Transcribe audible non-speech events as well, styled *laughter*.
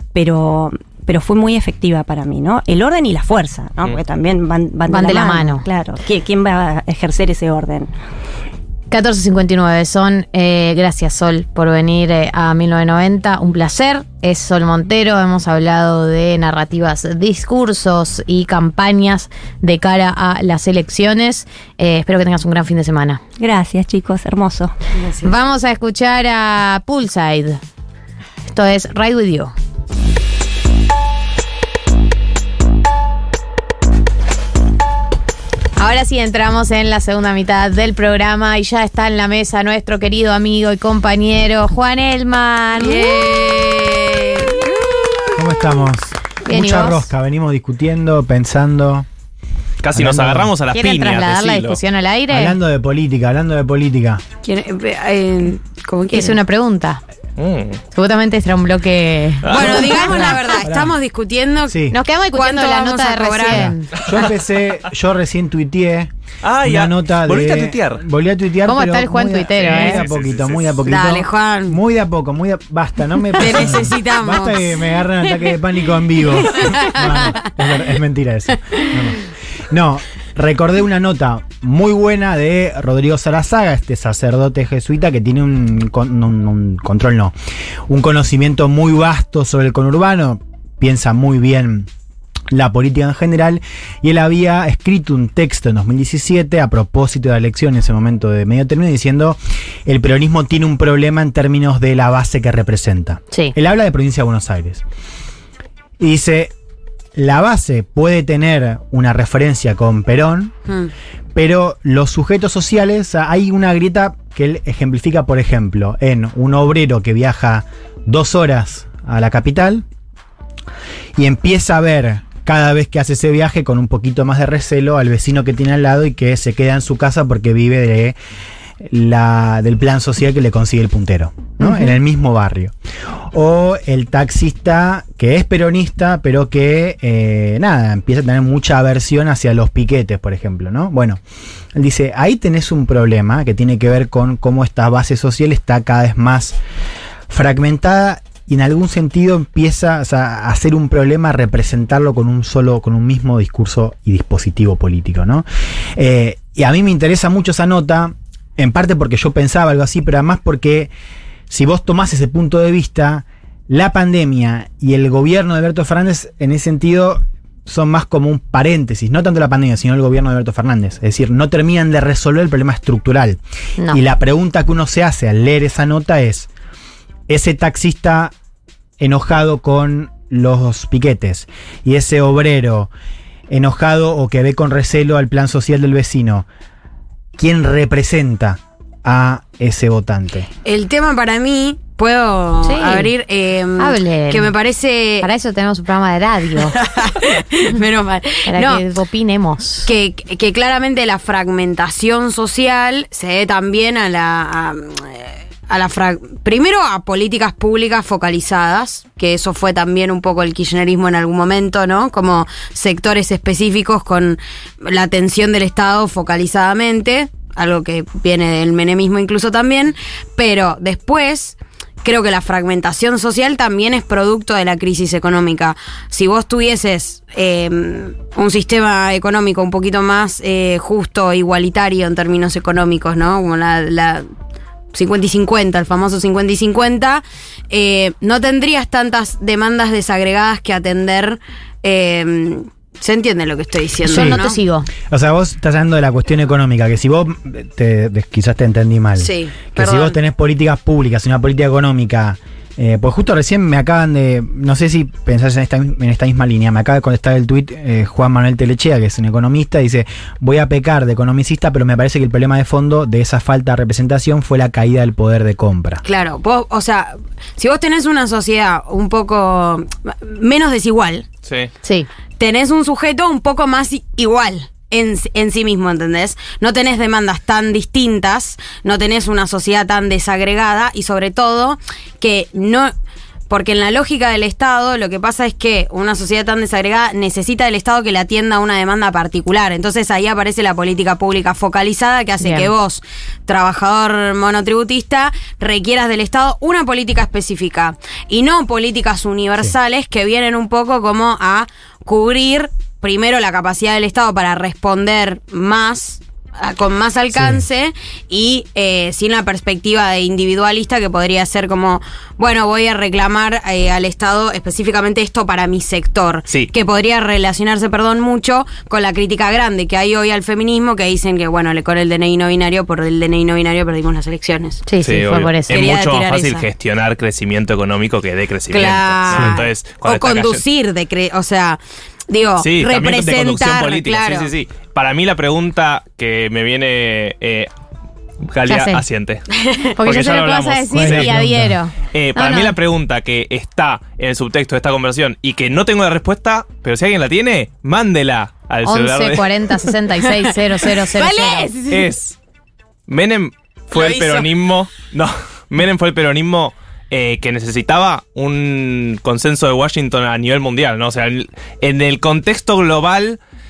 pero pero fue muy efectiva para mí, ¿no? El orden y la fuerza, ¿no? Mm. Porque también van, van, Van de la mano. Claro. ¿Quién, quién va a ejercer ese orden? 14.59 son. Eh, gracias, Sol, por venir eh, a 1990. Un placer. Es Sol Montero. Hemos hablado de narrativas, discursos y campañas de cara a las elecciones. Eh, espero que tengas un gran fin de semana. Gracias, chicos, hermoso. Vamos a escuchar a Poolside. Esto es Ride With You. Ahora sí entramos en la segunda mitad del programa y ya está en la mesa nuestro querido amigo y compañero Juan Elman. ¿Cómo estamos? Bien, ¿y Mucha vos? rosca, venimos discutiendo, pensando, Casi nos Hablando- agarramos a las ¿Quieren piñas. trasladar la decilo. discusión al aire? hablando de política, hablando de política. ¿Quién- eh, eh, ¿Cómo Hice quieren? una pregunta. Mm. Seguramente será un bloque. Bueno, digamos la verdad, estamos discutiendo Sí. Nos quedamos discutiendo ¿Cuánto la nota a de recién. Yo empecé, yo recién tuiteé Ah, una ya. nota de... Volviste a tuitear. Volví a tuitear, ¿Cómo pero está el Juan muy de- tuitero, muy eh? de a sí, poquito, sí, muy de a poquito. Dale, Juan. Muy de a poco, muy de... Basta, no me... Te necesitamos. Basta que me agarren un ataque de pánico en vivo. *laughs* No, no, es, es mentira eso. No, no. No, recordé una nota muy buena de Rodrigo Sarazaga, este sacerdote jesuita que tiene un, con- un- un control, no, un conocimiento muy vasto sobre el conurbano, piensa muy bien la política en general, y él había escrito un texto en 2017 a propósito de la elección en ese momento de medio término diciendo el peronismo tiene un problema en términos de la base que representa. Sí. Él habla de provincia de Buenos Aires. Y dice, la base puede tener una referencia con Perón, Mm. pero los sujetos sociales, ah, hay una grieta que él ejemplifica, por ejemplo, en un obrero que viaja dos horas a la capital y empieza a ver cada vez que hace ese viaje con un poquito más de recelo al vecino que tiene al lado y que se queda en su casa porque vive de la, del plan social que le consigue el puntero, ¿no? En el mismo barrio. O el taxista que es peronista, pero que, eh, nada, empieza a tener mucha aversión hacia los piquetes, por ejemplo, ¿no? Bueno, él dice, ahí tenés un problema que tiene que ver con cómo esta base social está cada vez más fragmentada y en algún sentido empieza o sea, a ser un problema representarlo con un solo, con un mismo discurso y dispositivo político, ¿no? Eh, y a mí me interesa mucho esa nota, en parte porque yo pensaba algo así, pero además porque si vos tomás ese punto de vista, la pandemia y el gobierno de Alberto Fernández en ese sentido son más como un paréntesis, no tanto la pandemia, sino el gobierno de Alberto Fernández. Es decir, no terminan de resolver el problema estructural. No. Y la pregunta que uno se hace al leer esa nota es, ese taxista enojado con los piquetes y ese obrero enojado o que ve con recelo al plan social del vecino, ¿quién representa a ese votante? El tema para mí, puedo Sí. abrir, eh, que me parece... Para eso tenemos un programa de radio. *laughs* Menos mal. *laughs* Para No, que opinemos. que, que claramente la fragmentación social se debe también a la. A, a la fra- primero a políticas públicas focalizadas, que eso fue también un poco el kirchnerismo en algún momento, ¿no? Como sectores específicos con la atención del Estado focalizadamente, algo que viene del menemismo incluso también, pero después creo que la fragmentación social también es producto de la crisis económica. Si vos tuvieses eh, un sistema económico un poquito más eh, justo, igualitario en términos económicos, ¿no? Como la 50 y 50, el famoso 50 y 50, eh, no tendrías tantas demandas desagregadas que atender. eh, ¿Se entiende lo que estoy diciendo? Yo no te sigo. O sea, vos estás hablando de la cuestión económica, que si vos, te, te- quizás te entendí mal, Sí, que si vos tenés políticas públicas y una política económica, eh, pues justo recién me acaban de, no sé si pensás en esta, en esta misma línea, me acaba de contestar el tuit eh, Juan Manuel Telechea, que es un economista, dice, voy a pecar de economicista, pero me parece que el problema de fondo de esa falta de representación fue la caída del poder de compra. Claro, vos, o sea, si vos tenés una sociedad un poco menos desigual, Sí. Sí. tenés un sujeto un poco más igual. En, en sí mismo, ¿entendés? No tenés demandas tan distintas, no tenés una sociedad tan desagregada y sobre todo que no... Porque en la lógica del Estado lo que pasa es que una sociedad tan desagregada necesita del Estado que le atienda a una demanda particular. Entonces ahí aparece la política pública focalizada que hace Bien. que vos, trabajador monotributista, requieras del Estado una política específica y no políticas universales que vienen un poco como a cubrir primero la capacidad del Estado para responder más con más alcance y eh, sin la perspectiva de individualista que podría ser como, bueno, voy a reclamar eh, al Estado específicamente esto para mi sector. Sí. Que podría relacionarse, perdón, mucho con la crítica grande que hay hoy al feminismo que dicen que, bueno, le con el DNI no binario, por el DNI no binario perdimos las elecciones. Sí, sí, fue por eso. Es Quería mucho más fácil esa. gestionar crecimiento económico que de crecimiento. Claro. Sí, Entonces, o conducir, de cre- o sea, digo, Sí, de conducción representar, política. claro. Sí, sí, sí. Para mí la pregunta que me viene. Eh, sé. Galia asiente. *laughs* Porque, yo sé ya lo que vas a decir y adhiero. Eh, para No, mí no. la pregunta que está en el subtexto de esta conversación y que no tengo la respuesta, pero si alguien la tiene, mándela al celular 11 de- 40 66 000. ¿Cuál es? es Menem fue Lo el hizo. peronismo. No, Menem fue el peronismo eh, que necesitaba un consenso de Washington a nivel mundial, ¿no? O sea, en, en el contexto global,